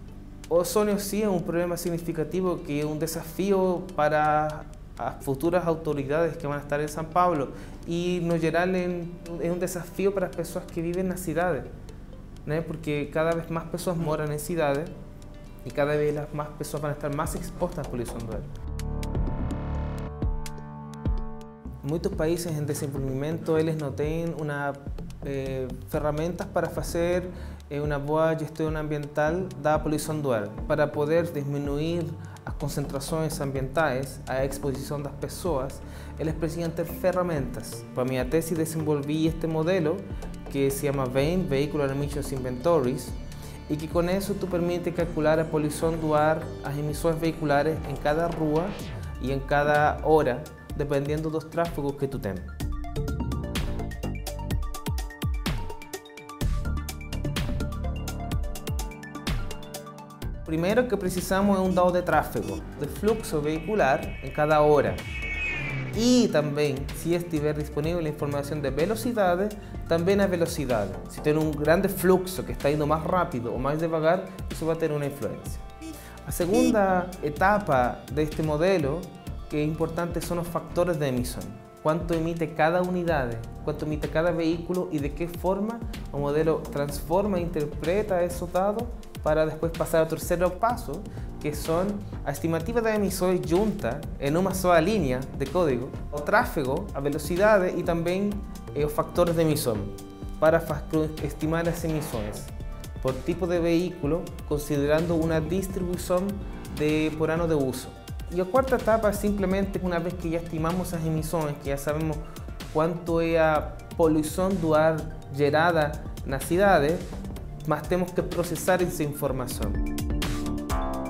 O ozônio sim é um problema significativo que é um desafio para as futuras autoridades que vão estar em São Paulo e no geral é um desafio para as pessoas que vivem na cidade, né? porque cada vez mais pessoas moram em cidades e cada vez mais pessoas vão estar mais expostas à poluição do ar. Muchos países en desenvolvimiento eles não têm uma, eh, para fazer eh, uma boa ambiental da poluição do ar, para poder diminuir as concentrações ambientais, a exposição das pessoas, eles precisam ter ferramentas. Para minha tese desenvolvi este modelo que se chama VEIN, Vehicular Emissions Inventories, e que com isso tu permite calcular a poluição do ar, as emissões veiculares em cada rua e em cada hora dependiendo dos tráfegos que tú tengas. Primeiro que precisamos é um dado de tráfego, de fluxo vehicular em cada hora. E também, se estiver disponível a informação de velocidade, também a velocidade. Se tem um grande fluxo que está indo mais rápido ou mais devagar, isso vai ter uma influência. A segunda etapa deste modelo que es importante son los factores de emisión. Cuánto emite cada unidad, cuánto emite cada vehículo y de qué forma el modelo transforma e interpreta esos datos para después pasar al tercer paso, que son a estimativa de emisiones juntas en una sola línea de código, o tráfego, a velocidades y también eh, factores de emisión para estimar las emisiones por tipo de vehículo, considerando una distribución de, por año de uso. Y la cuarta etapa es simplemente una vez que ya estimamos esas emisiones, que ya sabemos cuánto es la polución do ar gerada las cidades, más tenemos que procesar esa información.